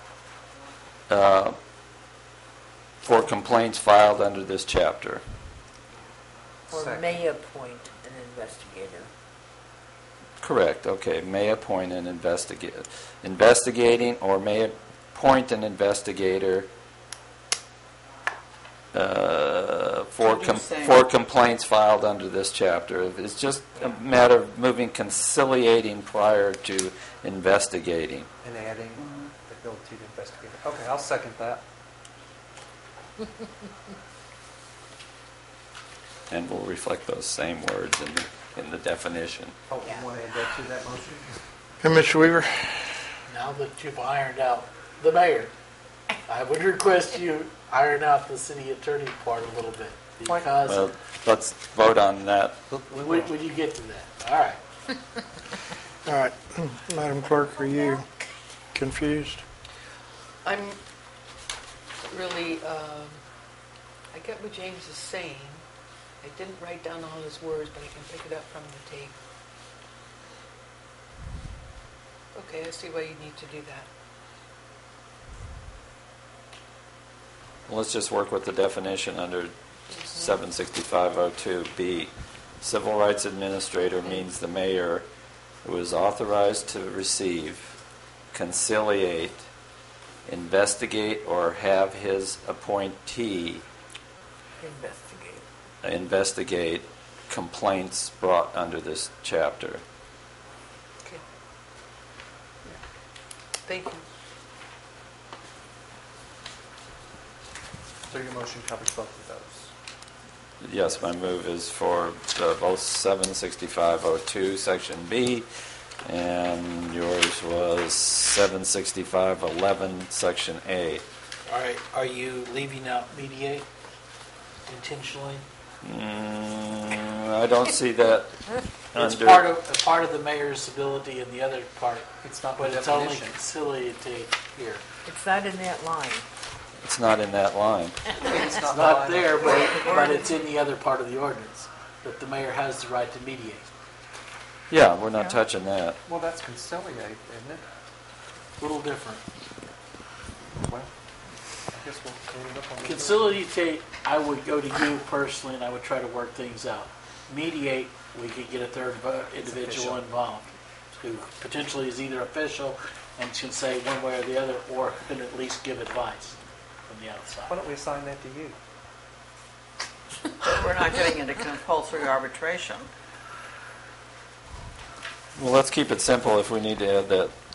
uh, for complaints filed under this chapter. Or Second. may appoint an investigator. Correct, okay, may appoint an investigator, investigating or may appoint an investigator uh, for, What you're com- saying. for complaints filed under this chapter. It's just a matter of moving conciliating prior to investigating. And adding the ability to investigate. Okay, I'll second that. And we'll reflect those same words in the, in the definition. Oh, you Yeah. want to add that to that motion? Commissioner Weaver? Now that you've ironed out the mayor, I would request you iron out the city attorney part a little bit. Why- Because, Well, let's vote on that. when, when you get to that, all right. All right, Hmm, Madam Clerk, are you confused? I'm really, um, I get what James is saying. I didn't write down all his words, but I can pick it up from the tape. Okay, I see why you need to do that. Let's just work with the definition under 76502B. Civil rights administrator means the mayor who is authorized to receive, conciliate, investigate, or have his appointee Investigate. investigate complaints brought under this chapter. Okay. Thank you. So your motion covers both of those. Yes, my move is for uh, both 76502, Section B, and yours was 76511, Section A. All right, are you leaving out mediate intentionally? Mm, I don't see that It's under... part of, a part of the mayor's ability and the other part, It's not the but it's only definition. conciliative here. It's not in that line. It's not in that line. It's It's not there, but, but it's in the other part of the ordinance, that the mayor has the right to mediate. Yeah, we're not Yeah. touching that. Well, that's conciliate, isn't it? Little different. Well, I guess we'll clean it up on the. Conciliate, I would go to you personally, and I would try to work things out. Mediate, we could get a third vo- official. individual involved, who potentially is either official and can say one way or the other, or can at least give advice from the Why outside. don't we assign that to you? But we're not getting into compulsory arbitration. Well, let's keep it simple. If we need to add that